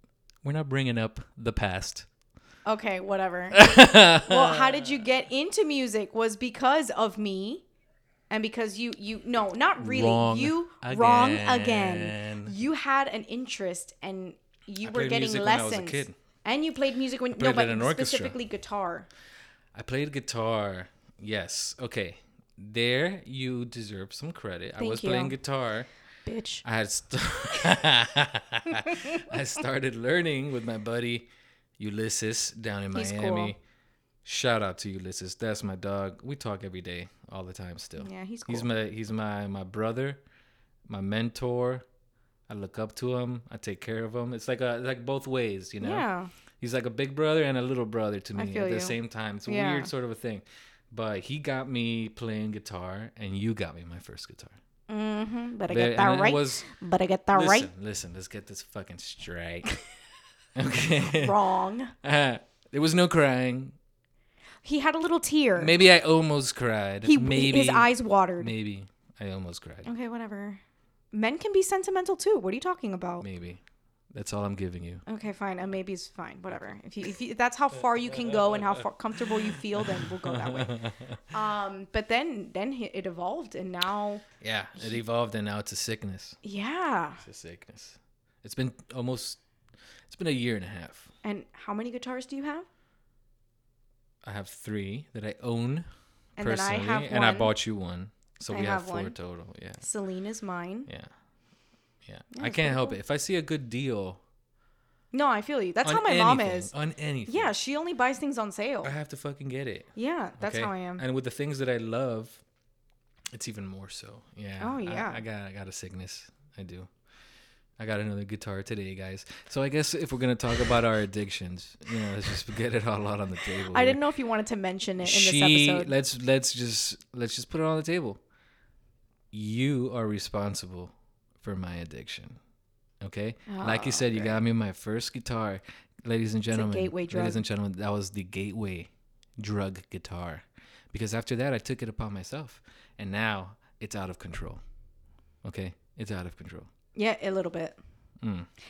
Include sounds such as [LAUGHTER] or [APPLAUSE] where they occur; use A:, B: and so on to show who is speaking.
A: we're not bringing up the past.
B: okay,
A: [LAUGHS]
B: whatever. well how did you get into music was because of me and because you you no not really
A: Wrong
B: you wrong
A: again.
B: again you had an interest and you were
A: played
B: getting
A: music when I was a
B: lessons
A: kid.
B: and you played music when no
A: played
B: but
A: at an orchestra.
B: specifically guitar
A: I played guitar. Yes. Okay. There, you deserve some credit. I
B: Thank
A: was
B: you.
A: playing guitar.
B: bitch
A: I had st- [LAUGHS] I started learning with my buddy Ulysses down in
B: He's cool.
A: Miami. Shout out to Ulysses. That's my dog. We talk every day, all the time. Still.
B: yeah he's cool
A: He's my he's my my brother, my mentor. I look up to him. I take care of him. It's like a like both ways, you know
B: yeah
A: He's like a big brother and a little brother to
B: I
A: me
B: feel
A: at the
B: you.
A: same time. It's a
B: Yeah.
A: weird sort of a thing. But he got me playing guitar, and you got me my first guitar.
B: Mm-hmm. But I
A: There-
B: get that
A: and it
B: right.
A: was-
B: but I get that
A: listen,
B: right.
A: Listen, let's get this fucking straight. [LAUGHS] okay. [LAUGHS]
B: Wrong.
A: Uh, there was no crying.
B: He had a little tear.
A: Maybe I almost cried.
B: he
A: maybe
B: his eyes watered.
A: Maybe I almost cried.
B: Okay, whatever. Men can be sentimental too. What are you talking about?
A: Maybe that's all I'm giving you. [LAUGHS]
B: Okay, fine. A maybe's fine. Whatever. If you if you, that's how far you can go
A: [LAUGHS]
B: and how far comfortable you feel, then we'll go that way. Um, but then then he- it evolved, and now
A: Yeah, it evolved, and now it's a sickness.
B: yeah.
A: It's a sickness. It's been almost. It's been a year and a half.
B: And how many guitars do you have?
A: I have three that I own
B: And then I
A: personally,
B: have
A: and I
B: one.
A: bought you one, so
B: I
A: we have,
B: have
A: four
B: one.
A: total. Yeah,
B: Celine is mine.
A: yeah, yeah.
B: Yeah,
A: I
B: it's
A: can't
B: pretty
A: help
B: cool.
A: it. If I see a good deal,
B: No, I feel you. That's
A: on
B: how my mom
A: anything-
B: is.
A: on anything.
B: Yeah, she only buys things on sale.
A: I have to fucking get it.
B: Yeah, that's
A: okay?
B: how I am.
A: And with the things that I love, it's even more so. Yeah.
B: Oh,
A: I-
B: yeah.
A: I, got I got a sickness. I do. I got another guitar today, guys. So I guess if we're gonna talk about our addictions, you know, let's just get it all out on the table.
B: I
A: here.
B: didn't know if you wanted to mention it in this
A: she
B: episode.
A: let's let's just let's just put it on the table. You are responsible for my addiction. Okay? like you
B: Oh,
A: said, you got me my first guitar. Ladies and gentlemen,
B: gateway drug.
A: ladies and gentlemen, that was the gateway drug guitar. Because after that I took it upon myself and now it's out of control. Okay? It's out of control.
B: Yeah, a little bit.
A: Mm.